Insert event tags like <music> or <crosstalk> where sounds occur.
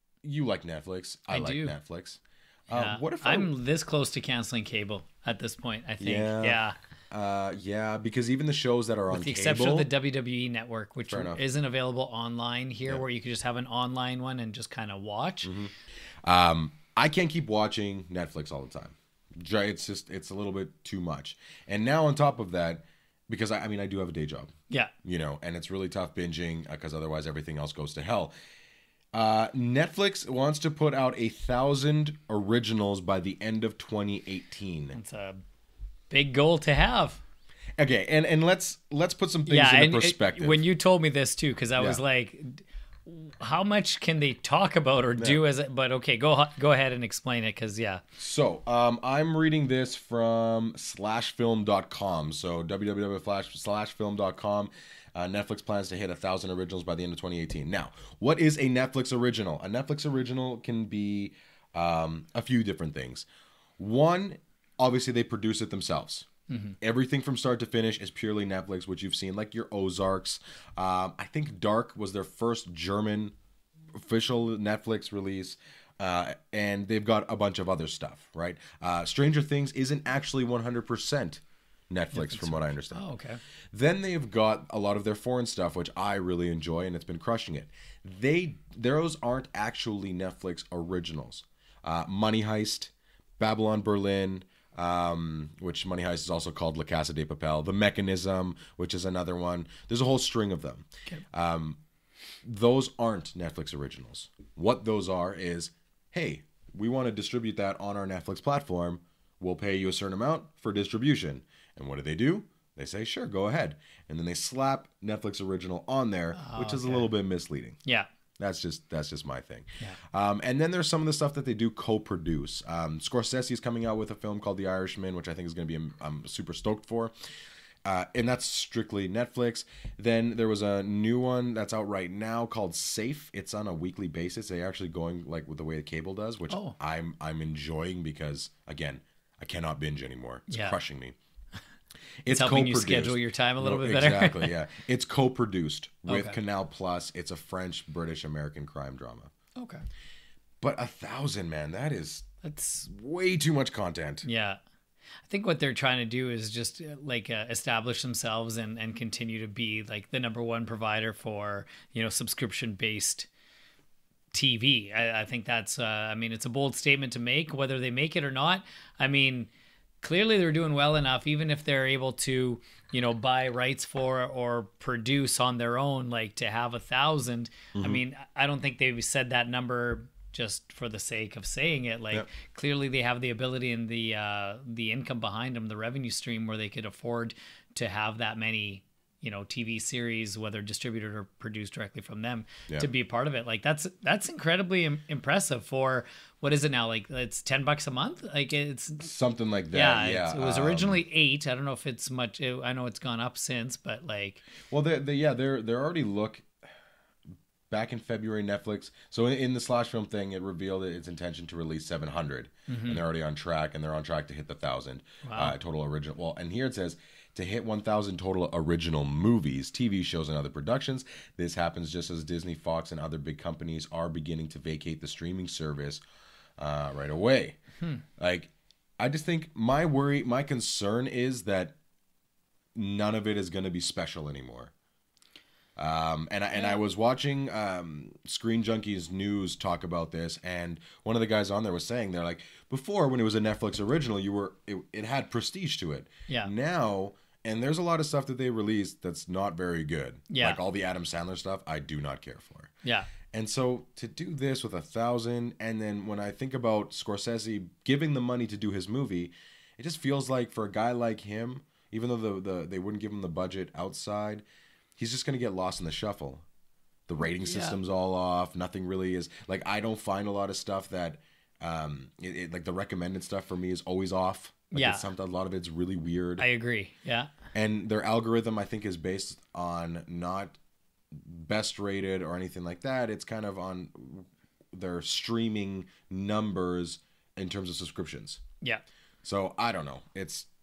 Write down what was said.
you like Netflix. I, I like do. Netflix. Yeah. Uh, what if I, I'm this close to canceling cable at this point? I think. Yeah. Yeah. Uh, yeah, because even the shows that are on With the cable, exception of the WWE network, which isn't available online here, Yeah. where you could just have an online one and just kind of watch. um, I can't keep watching Netflix all the time. It's just it's a little bit too much. And now on top of that, because I, I mean I do have a day job, Yeah. you know, and it's really tough binging because otherwise everything else goes to hell. Uh, Netflix wants to put out a thousand originals by the end of 2018. It's a big goal to have. Okay, and and let's let's put some things yeah, into and it- perspective. when you told me this too, because I was like, how much can they talk about or do as? it? But okay, go go ahead and explain it, because yeah, So, um, I'm reading this from slashfilm.com. So, www.slashfilm.com. Uh, Netflix plans to hit a thousand originals by the end of 2018. Now, what is a Netflix original? A Netflix original can be um, a few different things. One, obviously, they produce it themselves. Everything from start to finish is purely Netflix, which you've seen, like your Ozarks. Um, I think Dark was their first German official Netflix release. Uh, and they've got a bunch of other stuff, right? Uh, Stranger Things isn't actually 100% Netflix, from what I understand. oh okay, Then they've got a lot of their foreign stuff, which I really enjoy, and it's been crushing it. They those aren't actually Netflix originals. Uh, Money Heist, Babylon Berlin, um, which Money Heist is also called La Casa de Papel, The Mechanism, which is another one. There's a whole string of them. Um, those aren't Netflix originals. What those are is, hey, we want to distribute that on our Netflix platform. We'll pay you a certain amount for distribution. And what do they do? They say, sure, go ahead. And then they slap Netflix original on there, which is a little bit misleading. yeah, That's just that's just my thing. Um, and then there's some of the stuff that they do co-produce. Um, is coming out with a film called The Irishman, which I think is going to be I'm super stoked for. Uh, and that's strictly Netflix. Then there was a new one that's out right now called Safe. It's on a weekly basis. They're actually going like with the way the cable does, which Oh. I'm I'm enjoying because again, I cannot binge anymore. It's Yeah. crushing me. It's helping you schedule your time a little No, bit better. Exactly, yeah. <laughs> It's co-produced with Okay. Canal Plus. It's a French British American crime drama. okay, But a thousand, man, that is that's way too much content. Yeah. I think what they're trying to do is just uh, like uh, establish themselves and, and continue to be like the number one provider for, you know, subscription based TV. I, I think that's, uh, I mean, it's a bold statement to make, whether they make it or not. I mean, clearly they're doing well enough, even if they're able to, you know, buy rights for or produce on their own, like to have a 1000 I mean, I don't think they've said that number just for the sake of saying it. Like Yep. clearly they have the ability and the uh, the income behind them, the revenue stream where they could afford to have that many you know TV series, whether distributed or produced directly from them, Yeah. to be a part of it. Like that's that's incredibly Im- impressive for what is it now? Like it's ten bucks a month. Like it's Something like that. yeah, Yeah. it was um, originally eight. I don't know if it's much. I know it's gone up since, but like Well, they, they yeah, they're they're already look back in February. Netflix. So in, in the slash film thing, it revealed its intention to release 700, and they're already on track, and they're on track to hit the thousand uh, total original. Well, and here it says. To hit 1,000 total original movies, TV shows, and other productions. This happens just as Disney, Fox, and other big companies are beginning to vacate the streaming service uh, right away. Like, I just think my worry, my concern is that none of it is going to be special anymore. Um, and I, and I was watching um, Screen Junkies news talk about this, and one of the guys on there was saying they're like before when it was a Netflix original, you were it, it had prestige to it. Yeah. Now, and there's a lot of stuff that they released that's not very good. Yeah. Like all the Adam Sandler stuff, I do not care for. yeah, And so to do this with a thousand, and then when I think about Scorsese giving the money to do his movie, it just feels like for a guy like him, even though the, the they wouldn't give him the budget outside, he's just gonna get lost in the shuffle. The rating system's all off. Nothing really is like I don't find a lot of stuff that um it, it- like the recommended stuff for me is always off. Like Yeah. something, a lot of it's really weird I agree. Yeah, and their algorithm i think is based on not best rated or anything like that it's kind of on their streaming numbers in terms of subscriptions yeah. so i don't know it's